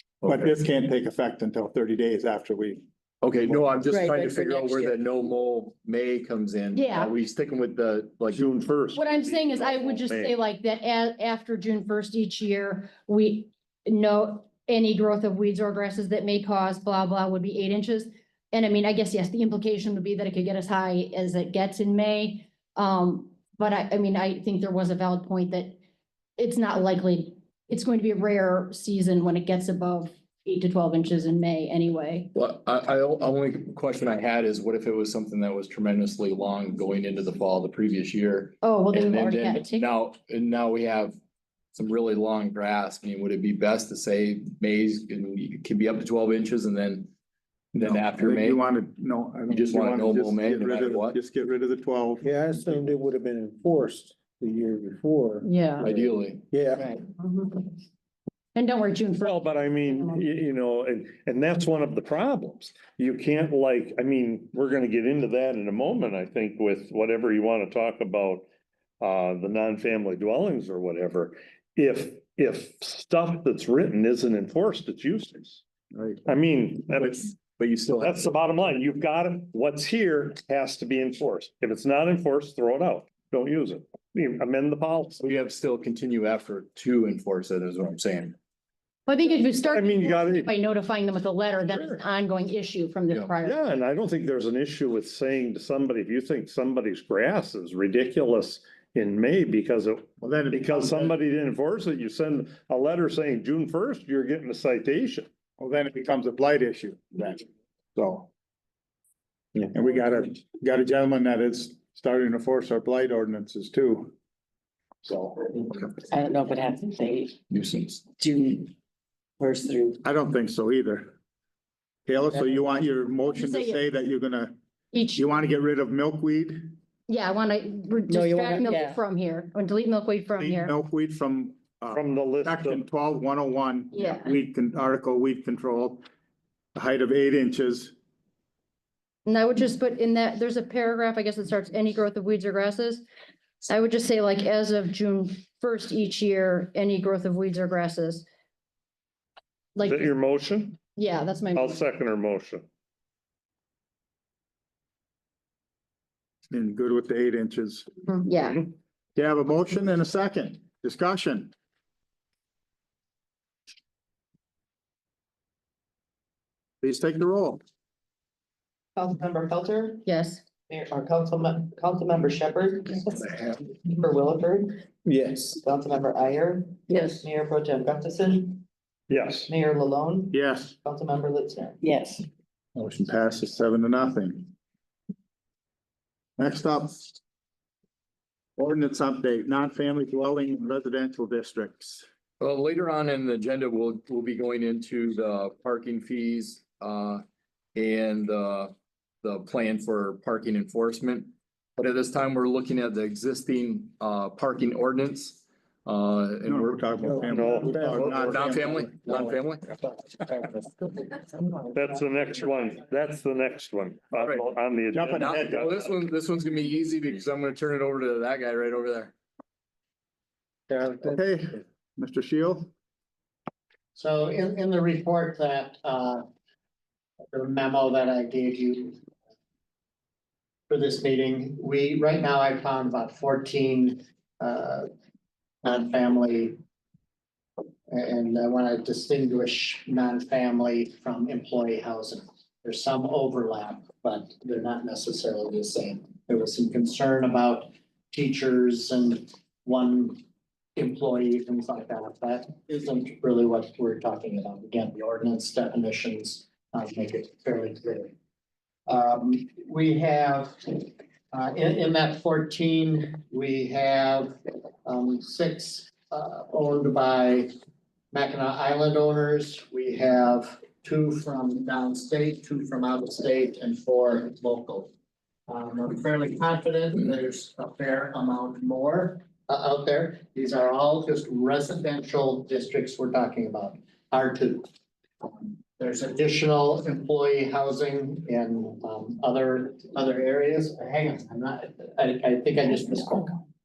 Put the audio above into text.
But Okay. this can't take effect until thirty days after we, Okay, no, I'm just Right, trying to but for figure out next where year. the no mow May comes in. Yeah. Are we sticking with the, like, June first. What I'm saying is I would just say like that a- after June first each year, we know any growth of weeds or grasses that may cause blah, blah would be eight inches. And I mean, I guess, yes, the implication would be that it could get as high as it gets in May. Um, but I, I mean, I think there was a valid point that it's not likely, it's going to be a rare season when it gets above eight to twelve inches in May anyway. well, I, I, o- only question I had is what if it was something that was tremendously long going into the fall the previous year? Oh, well, then And we've then, already had then it taken. now, and now we have some really long grass. I mean, would it be best to say May's, can can be up to twelve inches and then, then No, after I think May? you wanted, no. I don't- just you want wanna no just mow man, get no rid matter of- what? Just get rid of the twelve. Yeah, I assumed it would have been enforced the year before. Yeah. Ideally, Yeah. Right. Mm-hmm. And don't worry, June first. Well, but I mean, you, you know, and, and that's one of the problems. You can't like, I mean, we're gonna get into that in a moment, I think, with whatever you wanna talk about. Uh, the non-family dwellings or whatever. If, if stuff that's written isn't enforced, it's useless. Right. I mean, that's, but you still have. that's the bottom line. You've got it. What's here has to be enforced. If it's not enforced, throw it out. Don't use it. Amend the policy. We have still continue effort to enforce it is what I'm saying. Well, I think if you start. I mean, you gotta- By notifying them with a letter, that's an Sure. ongoing issue from the Yeah. prior. Yeah, and I don't think there's an issue with saying to somebody, if you think somebody's grass is ridiculous in May because of, Well, then. it because becomes- somebody didn't enforce it, you send a letter saying June first, you're getting a citation. Well, then it becomes a blight issue then, so. Yeah. And we got a, got a gentleman that is starting to force our blight ordinances too. So I don't know if it has to say Nuisance. June first through, I don't think so either. Taylor, so you want your motion to Say it. say that you're gonna, Each, you want to get rid of milkweed? yeah, I want to distract wanna- milkweed yeah. from here, or delete milkweed from Leave here. Milkweed from, uh, From the list section of, twelve one oh one. Yeah. Weed can, article weed control, a height of eight inches. And I would just put in that, there's a paragraph, I guess, that starts any growth of weeds or grasses. I would just say like as of June first each year, any growth of weeds or grasses. is Like, that your motion? yeah, that's my, I'll second her motion. And good with the eight inches. yeah. You have a motion and a second. Discussion. Please take the roll. Councilmember Pelter, Yes, Mayor, or Councilman, Councilmember Shepherd. Member Williford, Yes. Councilmember Iyer, yes, Mayor Pro Tem Gustafson, Yes, Mayor Lalone, Yes. Councilmember Litzner. yes. Motion passes seven to nothing. Next up. Ordinance update, non-family dwelling in residential districts. Well, later on in the agenda, we'll, we'll be going into the parking fees, uh, and, uh, the plan for parking enforcement. But at this time, we're looking at the existing, uh, parking ordinance, uh, and we're. talking about family. No. We're talking Not family, not family? that's the next one. That's the next one on, Right. on the Jumping Now, ahead, well, agenda. this one, this one's gonna be easy because I'm gonna turn it over to that guy right over there. Yeah, that- Okay, Mr. Shield? So in, in the report that, uh, the memo that I gave you for this meeting, we, right now I found about fourteen, uh, non-family. And I want to distinguish non-family from employee housing. There's some overlap, but they're not necessarily the same. There was some concern about teachers and one employee, things like that. That isn't um, really what we're talking about. Again, the ordinance definitions uh, make it fairly clear. Um, we have, uh, in, in that fourteen, we have, um, six, uh, owned by Mackinac Island owners. We have two from downstate, two from out of state, and four local. Um, I'm fairly confident there's a fair amount more uh, out there. These are all just residential districts we're talking about, R two. There's additional employee housing in um other, other areas. Hang on, I'm not, I, I think I just misspoke.